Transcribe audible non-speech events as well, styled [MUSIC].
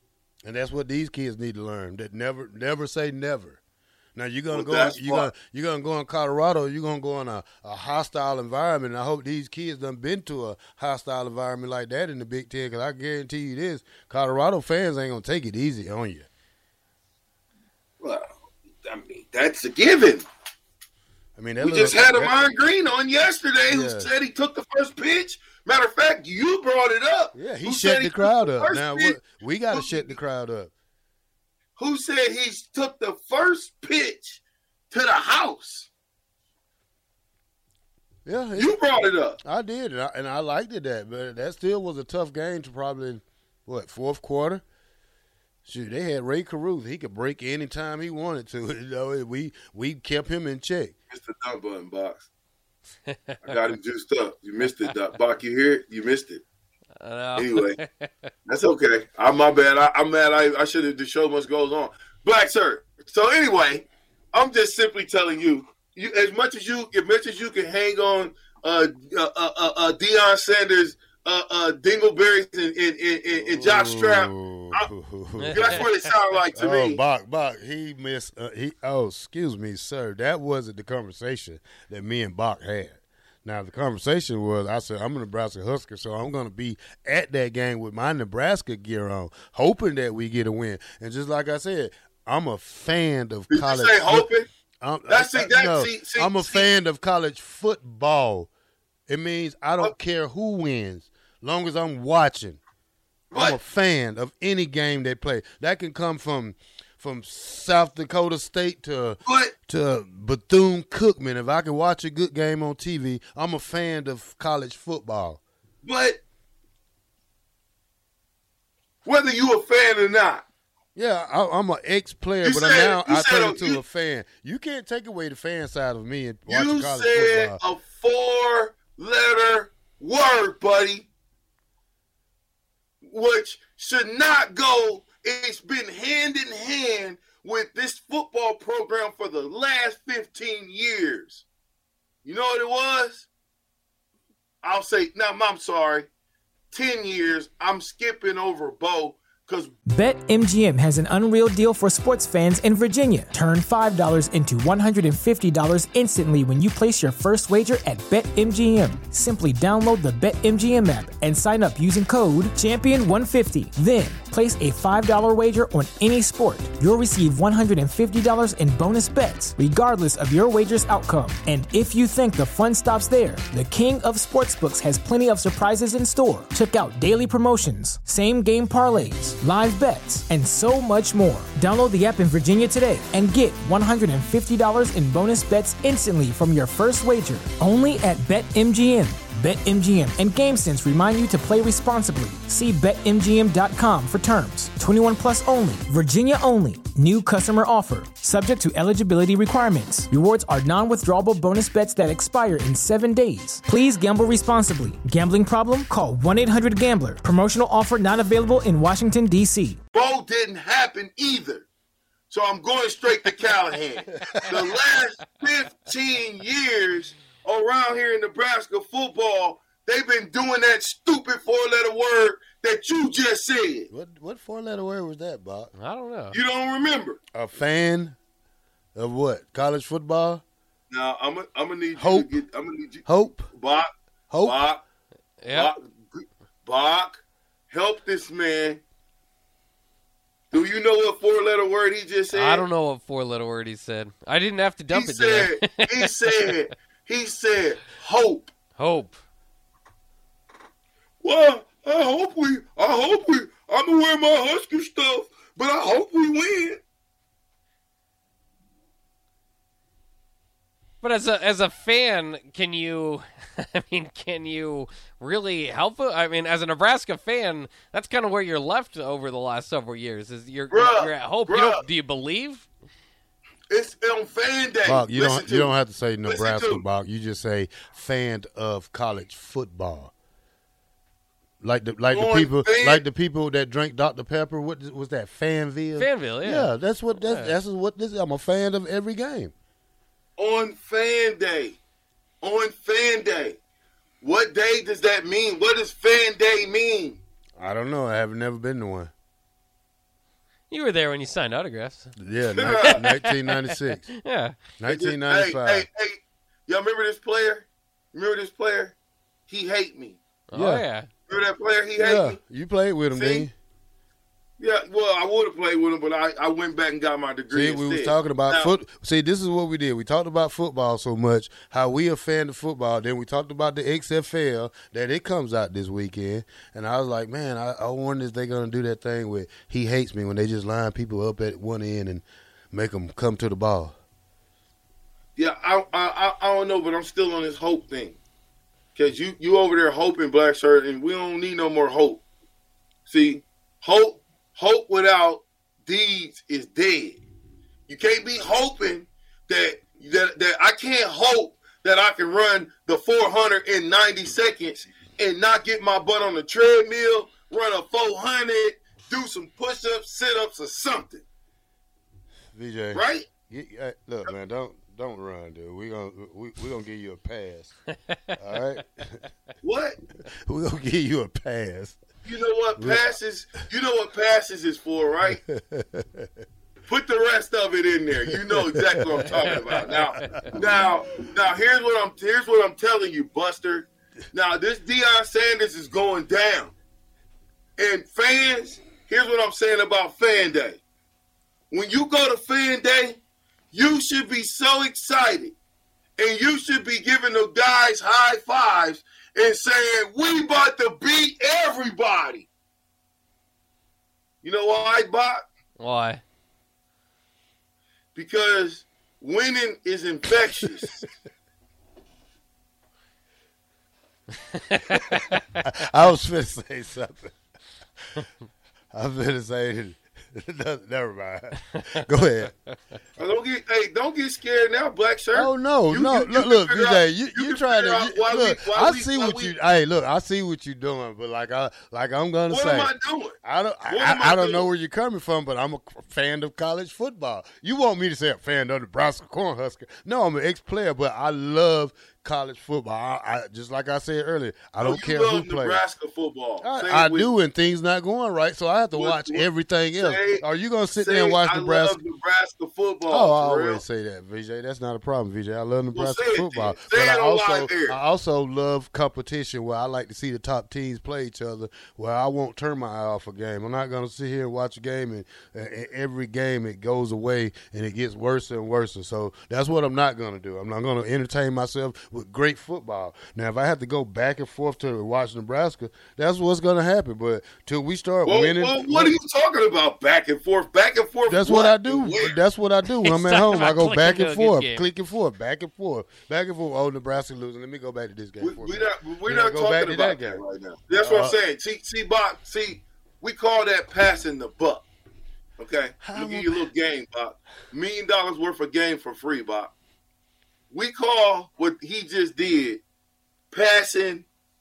And that's what these kids need to learn. That never never say never. Now you're gonna Well, go. You're gonna you're gonna go in Colorado. You're gonna go in a, a hostile environment. And I hope these kids done been to a hostile environment like that in the Big Ten. Because I guarantee you this: Colorado fans ain't gonna take it easy on you. Well, I mean that's a given. I mean, that We little- just had that- Ahman Green on yesterday who Yeah. said he took the first pitch. Matter of fact, you brought it up. Yeah, he shut the crowd up. Now we got to shut the crowd up. Who said he took the first pitch to the house? Yeah, You brought it up. I did, and I, and I liked it that, but that still was a tough game to probably what fourth quarter. Shoot, they had Rae Carruth. He could break any time he wanted to. [LAUGHS] You know, we we kept him in check. Missed the dump button box. I got him juiced up. You missed it, Doc. Bach. You hear it? You missed it. Uh, Anyway, [LAUGHS] that's okay. I'm my bad. I, I'm mad. I, I should have. The show must goes on. Black sir. So anyway, I'm just simply telling you. You as much as you, as much as you can hang on, uh, uh, uh, uh, uh Deion Sanders, uh, uh, Dingleberries, and and, and, and, and Josh Strap. That's what it sounded like to [LAUGHS] oh, me. Bach, Bach, he missed. Uh, he oh, excuse me, sir. That wasn't the conversation that me and Bach had. Now the conversation was, I said I'm a Nebraska Husker, so I'm going to be at that game with my Nebraska gear on, hoping that we get a win. And just like I said, I'm a fan of Did you college. say hoping? I'm, That's- see, that- no, see- see- I'm a see- fan of college football. It means I don't care who wins, long as I'm watching. I'm a fan of any game they play. That can come from from South Dakota State to But to Bethune Cookman. If I can watch a good game on TV, I'm a fan of college football. but whether you a fan or not, Yeah, I, I'm an ex player, but said- I'm now I turn into you- a fan. You can't take away the fan side of me and watching you college said football. a four-letter word, buddy, which should not go. It's been hand in hand with this football program for the last 15 years. You know what it was? I'll say, no, I'm sorry, 10 years. I'm skipping over Bo. Because BetMGM has an unreal deal for sports fans in Virginia. Turn $5 into $150 instantly when you place your first wager at BetMGM. Simply download the BetMGM app and sign up using code Champion150. Then, place a $5 wager on any sport. You'll receive $150 in bonus bets, regardless of your wager's outcome. And if you think the fun stops there, the King of Sportsbooks has plenty of surprises in store. Check out daily promotions, same game parlays, live bets, and so much more. Download the app in Virginia today and get $150 in bonus bets instantly from your first wager. Only at BetMGM. BetMGM and GameSense remind you to play responsibly. See BetMGM.com for terms. 21 plus only, Virginia only. New customer offer, subject to eligibility requirements. Rewards are non withdrawable bonus bets that expire in seven days. Please gamble responsibly. Gambling problem? Call 1 800 Gambler. Promotional offer not available in Washington, D.C. Bo didn't happen either. So I'm going straight to Callahan. the last 15 years around here in Nebraska football, they've been doing that stupid four letter word that you just said. What what four letter word was that, Bob? I don't know. You don't remember. A fan of what? College football? Now I'm gonna I'm gonna need Hope. you to get I'm gonna need you Hope? Bach, Hope? Bach, Yeah. Bach, Bach, help this man. Do you know what four letter word he just said? I don't know what four letter word he said. I didn't have to dump He it today. said he said he said hope. Hope. Well, I hope we I hope we I'm gonna wear my Husker stuff, but I hope we win. But as a as a fan, can you? [LAUGHS] I mean, can you really help? I mean, as a Nebraska fan, that's kind of where you're left over the last several years. Is you're Bruh, you're at hope. You bruh. don't, do you believe? It's on fan day. Bach, you Listen don't you don't have to say Nebraska, to. Bach. You just say fan of college football. Like the like the people fan- like the people that drink Dr Pepper. What was that? Fanville. Fanville, yeah. Yeah, that's what that's, Yeah. that's what this. I'm a fan of every game. on fan day. On fan day. What day does that mean? What does fan day mean? I don't know. I have never been to one. You were there when you signed autographs. Yeah, [LAUGHS] ni- 1996, [LAUGHS] Yeah. 1995. Hey, hey, hey, y'all remember this player? Remember this player? He hate me. Oh Yeah. yeah. Remember that player? He hate yeah, me. you played with him, See? didn't you? Yeah, well, I would have played with him, but I, I went back and got my degree. See, we was talking about Now, foot. See, this is what we did. We talked about football so much, how we are fan of football. Then we talked about the XFL that it comes out this weekend, and I was like, man, I, I wonder if they're gonna do that thing where he hates me when they just line people up at one end and make them come to the ball. Yeah, I, I I I don't know, but I'm still on this hope thing. Cause you you over there hoping black shirt, and we don't need no more hope. See, hope hope without deeds is dead. You can't be hoping that that that I can't hope that I can run the 400 in 90 seconds and not get my butt on the treadmill, run a 400, do some push-ups, sit-ups, or something. VJ, Right? you- uh, look, man, don't don't run, dude. We're gonna we we gonna give you a pass. [LAUGHS] All right, What? [LAUGHS] We're gonna give you a pass. You know what passes? You know what passes is for, right? [LAUGHS] Put the rest of it in there. You know exactly what I'm talking about. Now, now, now. Here's what I'm. Here's what I'm telling you, Buster. Now, this Deion Sanders is going down, and fans. Here's what I'm saying about Fan Day. When you go to Fan Day, you should be so excited, and you should be giving the guys high fives and saying, "We about to beat everybody." You know why, Bot? Why? Because winning is infectious. [LAUGHS] [LAUGHS] I was finna say something. [LAUGHS] I was finna say, [LAUGHS] never mind. [LAUGHS] Go ahead. don't get, hey, don't get scared now, Black Shirt. Oh no, You- no! you- look, look, out- you you you trying to figure you, why we- look? why I we- see what we- you. Hey, look, I see what you're doing, but like I like I'm gonna What say, am I doing? I don't, I, I I don't know where you're coming from, but I'm a fan of college football. You want me to say a fan of the Nebraska Cornhusker? No, I'm an ex-player, but I love college football. I, I just like I said earlier, I don't you care who plays. Nebraska football. Say I, I with do, and things not going right, so I have to What- watch what- everything else. Are you gonna sit say, there and watch I Nebraska? love Nebraska football. Oh, I real. always say that, VJ. That's not a problem, VJ. I love Nebraska say it football. But I also. I also love competition where I like to see the top teams play each other. Where I won't turn my eye off a game. I'm not gonna sit here and watch a game and uh, every game it goes away and it gets worse and worse. So that's what I'm not gonna do. I'm not gonna entertain myself with great football. Now, if I have to go back and forth to watch Nebraska, that's what's gonna happen. But till we start Well, winning, well, what are you talking about? Back and forth, back and forth. that's what I do. Where? That's what I do when I'm at home. I go back and forth, game. click and forth, back and forth, back and forth. Oh, Nebraska losing. Let me go back to this game. We, for a we minute. not we're not go back talking about that that game. right now. That's what Uh, I'm saying. See, see, Bach. See, we call that passing the buck. Okay, How let me give you a little game, Bach. Million dollars worth of game for free, Bach. We call what he just did passing